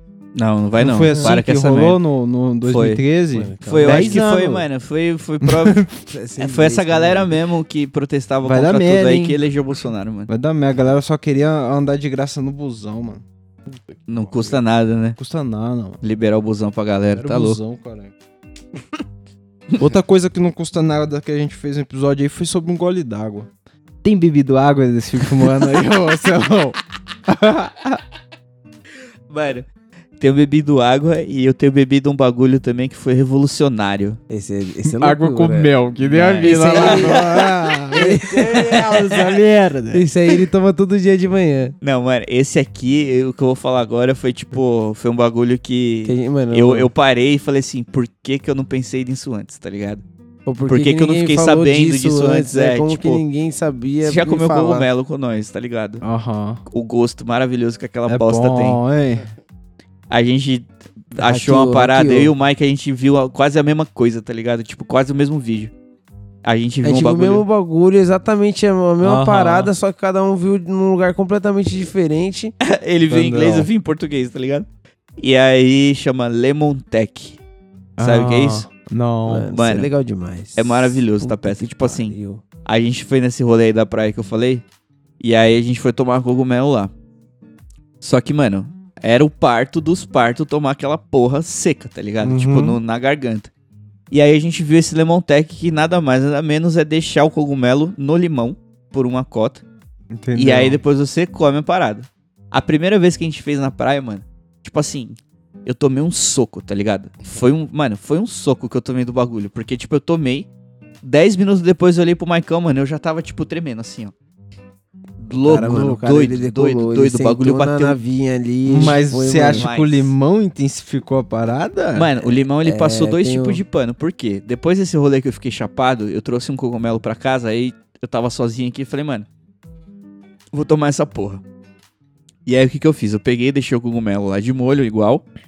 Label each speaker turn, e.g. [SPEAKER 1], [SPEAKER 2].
[SPEAKER 1] Não, não vai não.
[SPEAKER 2] foi assim
[SPEAKER 1] Para
[SPEAKER 2] que
[SPEAKER 1] com essa
[SPEAKER 2] rolou
[SPEAKER 1] merda.
[SPEAKER 2] no, no 2013?
[SPEAKER 3] Foi.
[SPEAKER 1] Foi, eu acho
[SPEAKER 2] 10
[SPEAKER 1] que foi,
[SPEAKER 2] anos.
[SPEAKER 1] mano. Foi, foi, prova- é, foi essa galera mesmo que protestava
[SPEAKER 2] Vai dar
[SPEAKER 1] contra tudo
[SPEAKER 2] merda,
[SPEAKER 1] aí
[SPEAKER 2] hein?
[SPEAKER 1] que elegeu o Bolsonaro, mano.
[SPEAKER 2] Vai dar merda, a galera só queria andar de graça no busão, mano.
[SPEAKER 1] Não custa nada, né?
[SPEAKER 2] Não custa nada, mano.
[SPEAKER 1] Liberar o busão pra galera,
[SPEAKER 2] Era
[SPEAKER 1] tá
[SPEAKER 2] o
[SPEAKER 1] louco.
[SPEAKER 2] busão, caralho. Outra coisa que não custa nada que a gente fez no episódio aí foi sobre um gole d'água. Tem bebido água desse último ano aí, ô
[SPEAKER 1] É
[SPEAKER 2] Marcelão?
[SPEAKER 1] Mano, tenho bebido água e eu tenho bebido um bagulho também que foi revolucionário.
[SPEAKER 3] Esse, é- esse é
[SPEAKER 2] Água com
[SPEAKER 3] loucura.
[SPEAKER 2] mel, que nem a
[SPEAKER 1] É,
[SPEAKER 2] vila
[SPEAKER 3] isso
[SPEAKER 2] lá.
[SPEAKER 3] aí.
[SPEAKER 2] Essa merda.
[SPEAKER 3] Esse aí ele toma todo dia de manhã.
[SPEAKER 1] Não, mano, esse aqui, eu- o que eu vou falar agora foi tipo, foi um bagulho que,
[SPEAKER 3] Que a gente- mano,
[SPEAKER 1] eu, eu parei e falei assim, por que que eu não pensei nisso antes, tá ligado?
[SPEAKER 3] Pô, por
[SPEAKER 1] por que que eu não
[SPEAKER 3] ninguém
[SPEAKER 1] fiquei
[SPEAKER 3] falou
[SPEAKER 1] sabendo disso antes?
[SPEAKER 3] né?
[SPEAKER 1] É,
[SPEAKER 3] Como que
[SPEAKER 1] tipo,
[SPEAKER 3] ninguém sabia
[SPEAKER 2] é
[SPEAKER 1] Você já
[SPEAKER 3] me
[SPEAKER 1] comeu
[SPEAKER 3] falar?
[SPEAKER 1] cogumelo com nós, tá ligado?
[SPEAKER 2] Aham.
[SPEAKER 1] O gosto maravilhoso que aquela
[SPEAKER 2] Ah. É
[SPEAKER 1] bosta tem.
[SPEAKER 2] bom, hein?
[SPEAKER 1] A gente achou
[SPEAKER 3] Hackeou,
[SPEAKER 1] uma parada,
[SPEAKER 3] hackeou.
[SPEAKER 1] eu e o Mike, a gente viu a- quase a mesma coisa, tá ligado? Tipo, quase o mesmo vídeo. A gente
[SPEAKER 3] É
[SPEAKER 1] viu um
[SPEAKER 3] tipo o
[SPEAKER 1] bagulho.
[SPEAKER 3] mesmo bagulho, exatamente a mesma
[SPEAKER 2] Aham.
[SPEAKER 3] parada, só que cada um viu num lugar completamente diferente.
[SPEAKER 1] Ele viu em
[SPEAKER 2] Entendeu?
[SPEAKER 1] inglês, eu vi em português, tá ligado? E aí chama Lemon Tech. Sabe o
[SPEAKER 3] Ah.
[SPEAKER 1] que é isso?
[SPEAKER 2] Não.
[SPEAKER 3] Mano, isso é
[SPEAKER 1] mano,
[SPEAKER 3] legal demais.
[SPEAKER 1] É maravilhoso essa
[SPEAKER 3] Puta
[SPEAKER 1] peça.
[SPEAKER 3] que
[SPEAKER 1] Tipo assim,
[SPEAKER 3] pariu.
[SPEAKER 1] a gente foi nesse rolê aí da praia que eu falei. E aí a gente foi tomar cogumelo lá. Só que, mano, era o parto dos partos tomar aquela porra seca, tá ligado?
[SPEAKER 3] Uhum.
[SPEAKER 1] Tipo, no- na garganta. E aí a gente viu esse Lemon Tech que nada mais, nada menos é deixar o cogumelo no limão por uma cota.
[SPEAKER 2] Entendeu?
[SPEAKER 1] E aí depois você come a parada. A primeira vez que a gente fez na praia, mano, tipo assim, eu tomei um soco, tá ligado? Foi um, mano, foi um soco que eu tomei do bagulho, porque tipo eu tomei 10 minutos depois eu olhei pro Maicão, mano, eu já tava tipo tremendo assim, ó. Louco,
[SPEAKER 3] Cara, mano, o cara,
[SPEAKER 1] doido,
[SPEAKER 3] ele decolou,
[SPEAKER 1] doido,
[SPEAKER 3] ele
[SPEAKER 1] doido, o bagulho
[SPEAKER 3] sentou na
[SPEAKER 1] bateu.
[SPEAKER 3] navinha ali.
[SPEAKER 2] Mas
[SPEAKER 3] foi,
[SPEAKER 2] você
[SPEAKER 3] mano.
[SPEAKER 2] acha que o
[SPEAKER 1] Mas-
[SPEAKER 2] limão intensificou a parada?
[SPEAKER 1] Mano, o limão ele
[SPEAKER 3] É,
[SPEAKER 1] passou dois
[SPEAKER 3] tem
[SPEAKER 1] tipos
[SPEAKER 3] o-
[SPEAKER 1] de pano. Por quê? Depois desse rolê que eu fiquei chapado, eu trouxe um cogumelo pra casa, aí eu tava sozinho aqui e falei, mano, vou tomar essa porra. E aí o que que eu fiz? Eu peguei e deixei o cogumelo lá de molho, igual.